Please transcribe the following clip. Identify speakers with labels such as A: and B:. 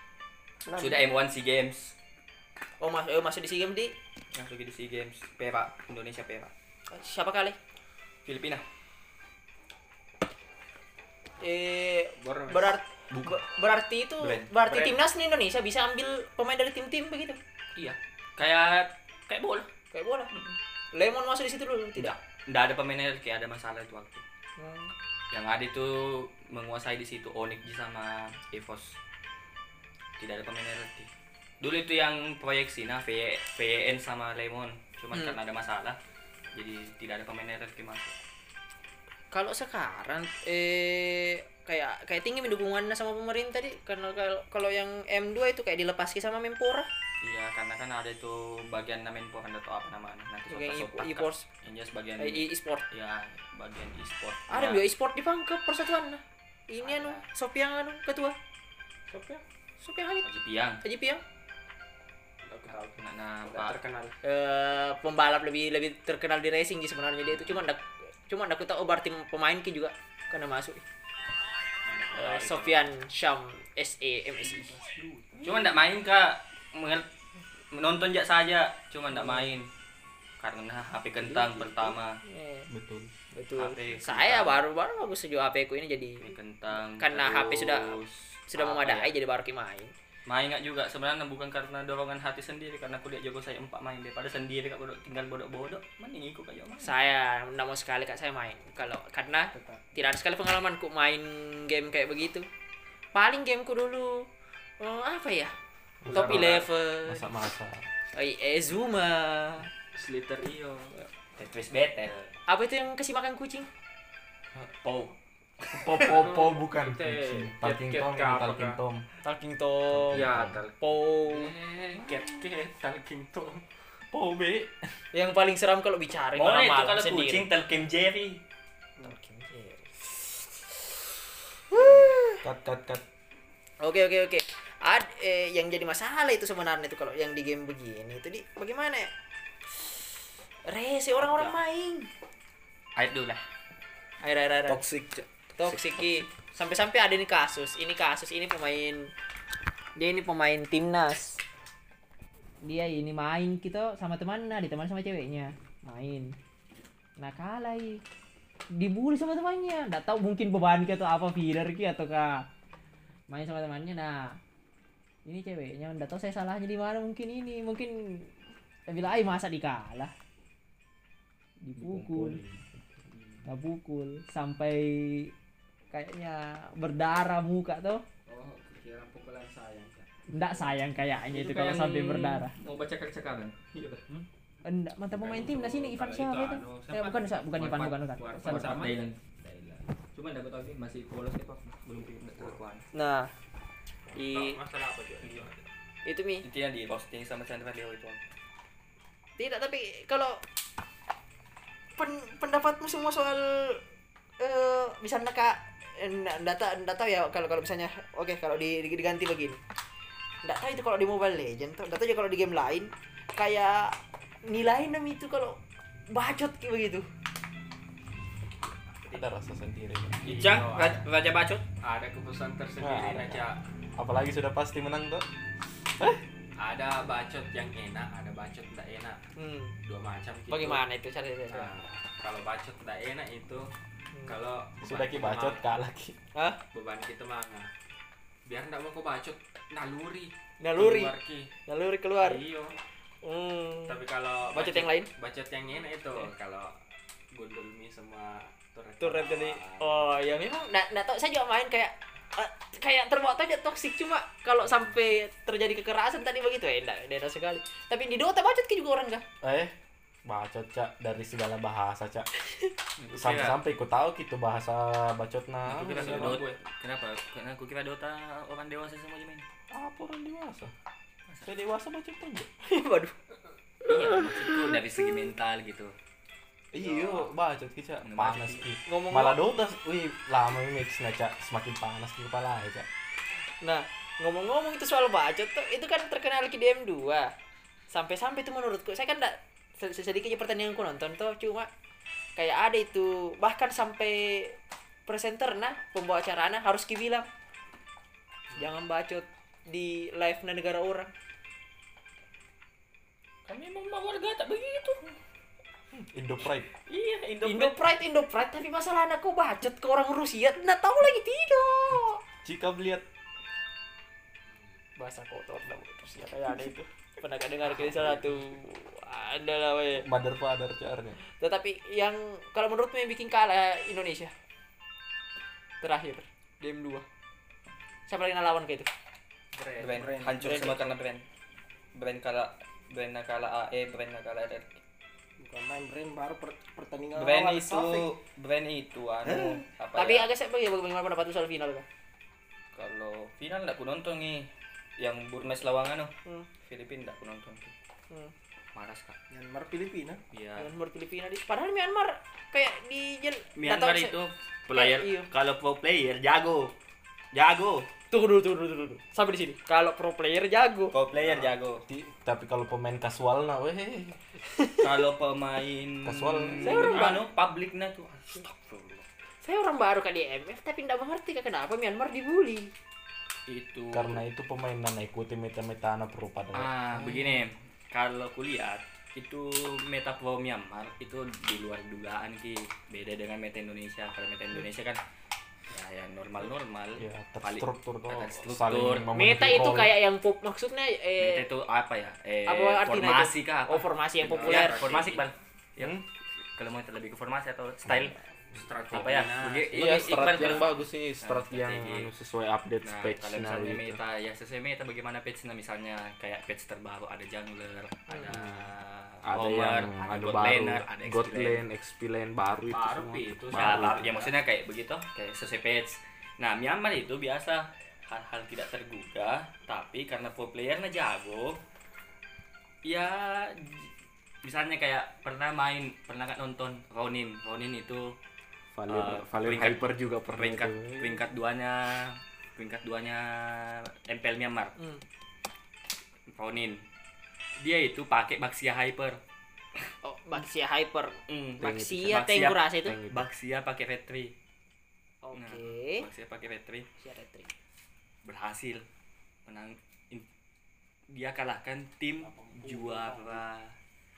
A: Enam.
B: Sudah M1 SEA Games.
C: eh. Oh, masuk eh, masuk di SEA Games di
B: Masuk di SEA Games perak Indonesia perak.
C: siapa kali?
B: Filipina.
C: Eh
D: Borneo.
C: berarti berarti itu
B: Brand.
C: berarti
D: Brand.
C: timnas nih Indonesia bisa ambil pemain dari tim-tim begitu.
B: Iya.
E: Ya,
B: Kayak kayak bola.
C: Kayak bola. Lemon masuk di situ dulu tidak?
B: Nggak ada pemainnya kayak ada masalah itu waktu. Yang ada itu menguasai di situ Onyx sama Evos. Tidak ada pemainnya lagi. Dulu itu yang proyeksi nah V- VN sama Lemon. Cuman
C: Hmm.
B: karena ada masalah jadi tidak ada pemainnya lagi masuk.
C: Kalau sekarang eh kayak kayak tinggi dukungannya sama pemerintah tadi karena kalau kalau yang M2 itu kayak dilepaskan sama Menpora
B: Iya, karena kan ada itu bagian namen pohon atau apa namanya. Nanti
C: Bagian
B: sotak-sotak
C: e-
B: kan.
C: e-sports.
B: Yang jelas bagian
C: eh, e- e-sport.
B: ya bagian e-sport.
C: Ada
B: Ya,
C: bio e-sport di Pangkep persatuan. nah. Ini anu Sopiang anu ketua.
D: Sofian?
C: Sopiang Halid.
B: Haji Piang.
C: Haji Piang.
D: Aku tahu.
B: Nah, nah,
D: Nggak
B: Pak.
D: terkenal.
C: eh pembalap lebih lebih terkenal di racing sih sebenarnya dia itu cuma ndak cuma ndak tahu bar tim pemain ki juga karena masuk
B: Ah,
C: Eh, Sofian Syam SE MSI
B: Cuma ndak main kak, Mengel- menonton jak saja, cuma ndak main karena HP kentang pertama,
C: Eh,
B: Iya.
F: betul
C: betul
B: HP
C: saya
B: kentang.
C: baru baru bagus sejual HP ku ini jadi
B: HP kentang.
C: Karena HP sudah-
B: terus
C: sudah
B: Ah, apa
C: memadai jadi
B: ya?
C: baru ki main
B: Main nggak juga sebenarnya bukan karena dorongan hati sendiri karena aku dia jago saya empat main daripada sendiri kak bodok tinggal bodok-bodok mending ikut kayak main.
C: saya ndak mau sekali kak saya main kalau karena tidak ada sekali pengalaman ku main game kayak begitu paling gameku dulu eh, apa ya top
F: Valorant.
C: 11
F: masa masa
C: eh, Ezuma
B: Slither iyo.
F: Iya.
B: Tetris Battle.
C: apa itu yang kasih makan kucing
B: Pow.
F: popo bukan
D: Teh,
F: talking
D: cat-cat
F: tom
D: kah,
F: ini talking
D: apakah?
F: tom
C: Talking Tom,
D: Ya, tal.
C: Pow.
D: Cat cat talking tom. Pobe.
C: Yang paling seram kalau bicara
B: Mau itu
C: malam-malam
B: kalau
C: sendiri.
B: kucing telkem Jerry.
C: Talking Jerry.
F: cut cut cut
C: Oke oke oke. Ad, eh, yang jadi masalah itu sebenarnya itu kalau yang di game begini itu di bagaimana ya? Rese orang-orang main.
B: Ayo dulu lah.
C: Air air air. air.
E: toxic Cak.
C: Toxic. Ki. Sampai-sampai ada ini kasus, ini kasus, ini pemain dia ini pemain timnas. Dia ini main kita sama temannya, ditemani sama ceweknya. Main. Nah kalah ih. dibully sama temannya nggak tahu mungkin beban ke atau apa feeder ki atau kah main sama temannya nah ini ceweknya nggak tahu saya salahnya di mana mungkin ini mungkin saya bilang ay masa dikalah dipukul tak pukul sampai kayaknya berdarah muka tuh
D: Oh, kira pukulan sayang.
C: ndak sayang kayaknya itu, kalau sampai berdarah
D: Mau baca kerjaan. Iya.
C: enggak mantap pemain tim nah sini Ivan siapa itu eh bukan bukan bukan Ivan bukan bukan Sama- sama.
B: Cuma enggak tahu sih masih polos sih, Pak. Belum punya kekuatan.
C: nah i
D: Masalah apa dia?
C: itu mi
B: Intinya di roasting sama Chandra Leo itu.
C: Tidak, tapi kalau pen- pendapatmu semua soal eh bisa neka eh, data data ya kalau kalau misalnya oke kalau di, di- diganti begini. Data itu kalau di Mobile Legend tuh, data aja kalau di game lain kayak nilai enam itu kalau bacot kayak begitu.
F: ada rasa sendiri
B: Ijang,
E: Iya.
B: Ra- Raja Bacut.
D: Ada kepuasan tersendiri
F: Nah, ada.
D: aja.
F: apalagi sudah pasti menang tuh
D: Ada bacot yang enak, ada bacot tidak enak.
B: kan gitu.
C: Hmm.
D: Dua macam gitu.
C: Bagaimana itu cara cara?
D: Nah, kalau bacot tidak enak itu kalau
F: sudah
D: beban
F: ki
D: kita
F: bacot
D: manga-
F: kalah ki
C: Hah?
D: beban kita manga. Biar tidak mau kau bacot naluri.
C: Naluri,
D: keluar ki.
C: naluri keluar.
D: Iya.
C: Hmm.
D: Tapi kalau
C: Bacot yang lain?
D: Bacot yang enak itu kalau gundul mie sama turret.
C: Tuh rap jadi
D: Oh.
C: oh ya memang nggak nggak tahu saya juga main kayak eh, kayak terbawa aja toksik cuma kalau sampai terjadi kekerasan tadi begitu ya enggak enggak sekali tapi di Dota bacot ki juga orang kah
F: eh bacot cak dari segala bahasa cak sampai sampai ku tahu gitu bahasa bacot nah
B: Aku kira
F: apa
B: Dota. Kenapa? Karena aku kira Dota orang dewasa semua aja main.
F: orang dewasa saya dewasa bacot aja
C: waduh
B: Iya, maksudku dari segi mental gitu.
F: iya bacot ki cak
B: Ini
F: panas
B: bacot,
F: ki
C: ngomong
F: malah Dota wih lama ini mix nah cak semakin panas ki kepala ya cak
C: nah ngomong-ngomong itu soal bacot tuh itu kan terkenal ki DM2 sampai-sampai itu menurutku saya kan enggak sedikitnya pertandingan ku nonton tuh cuma kayak ada itu bahkan sampai presenter nah pembawa acara nah harus ki bilang jangan bacot di live na negara orang
B: Kami memang warga tak begitu.
F: Indo Pride.
B: Iya, Indo.
C: Indo Pride Indo Pride tapi masalahnya kau bacot ke orang Rusia nggak tahu lagi tidak
F: Jika melihat
C: bahasa kotor lah buat Rusia kayak ada itu pernah gak dengar kali salah satu ada lah weh
F: mother father caranya.
C: tetapi yang kalau menurutmu yang bikin kalah eh, Indonesia terakhir game 2 siapa lagi yang lawan kayak itu
B: brand. Hancur semua karena brand. Brand kala brand nak kalah AE, brand nak kalah RRQ.
A: Bukan main brand baru per- pertandingan
B: Brand
A: lawan
B: itu,
A: Taufik.
B: brand itu anu apa
C: tapi
B: ya?
C: agak saya bagaimana pendapat lu soal final kan
B: Kalau final tak ku nonton nih. Yang Burmes lawan anu.
C: Hmm.
B: Filipina tak ku nonton.
C: hmm.
B: Maras kak.
A: Myanmar Filipina.
B: Iya.
C: Myanmar Filipina di padahal Myanmar kayak di jel
B: Myanmar
C: nggak tahu
B: itu
C: saya-
B: player
C: Iya.
B: kalau pro player jago. Jago.
C: tunggu dulu tunggu dulu tunggu dulu sampai di sini kalau pro player jago
B: Pro player jago.
F: Ti- Tapi kalau pemain kasual nah weh.
B: kalau pemain
F: Kasual.
C: Saya orang
B: anu public na tuh. Astagfirullah.
C: saya orang baru kali di MF tapi tidak mengerti kak, kenapa Myanmar dibully
B: Itu
F: Karena itu pemain nana ikuti meta-meta anak perupadan.
B: Ah, begini. Kalau kulihat itu meta pro Myanmar Nah, itu di luar dugaan ki beda dengan meta Indonesia. Kalau meta Indonesia kan ya, ya normal-normal.
C: Iya,
F: Ya,
B: Paling-
F: terstruktur kok.
B: terstruktur.
F: Saling memenuhi
C: meta itu
F: role.
C: kayak yang pop maksudnya eh
B: Oh, Meta itu apa ya? Eh,
C: Apa artinya
B: formasi
C: itu?
B: kah? apa?
C: Oh, formasi yang populer.
B: Ya, formasi Iqbal. Ya.
C: Hmm?
B: Kalau mau lebih ke formasi atau style apa ya? Bagi-
F: Iya,
B: bagi Iqbal
F: strat yang
B: kalau-
F: bagus sih, strat
B: Nah, strategi.
F: yang anu, sesuai update
B: Nah,
F: patch
B: kalau
F: nah
B: misalnya
F: gitu.
B: meta ya sesuai meta bagaimana patch nah misalnya kayak patch terbaru ada jungler, ada
F: Ada
B: homer,
F: yang
B: ada
F: ada
B: god
F: baru,
B: laner, ada XP
F: god
B: laner.
F: lane, XP lane baru itu
D: Baru
F: semua.
D: itu,
B: Nah,
F: Baru.
B: baru- ya maksudnya kayak begitu, kayak sesuai patch. Nah, Myanmar itu biasa hal-hal tidak terduga, tapi karena pro playernya jago, ya j- misalnya kayak pernah main, pernah nggak nonton Ronin, Ronin itu
F: Valir,
B: eh,
F: Valir
B: peringkat-
F: Hyper juga pernah
B: peringkat
F: itu.
B: peringkat duanya, peringkat duanya MPL Myanmar.
C: hmm.
B: Ronin dia itu pakai Baxia Hyper
C: oh, Baxia Hyper
B: mm.
C: Baxia
B: Baxia.
C: Tank rasa itu
F: Tank itu.
B: Baxia pakai Vetri
C: oke
B: Baxia pakai Vetri
C: Baxia Retri.
B: berhasil menang in- dia kalahkan tim juara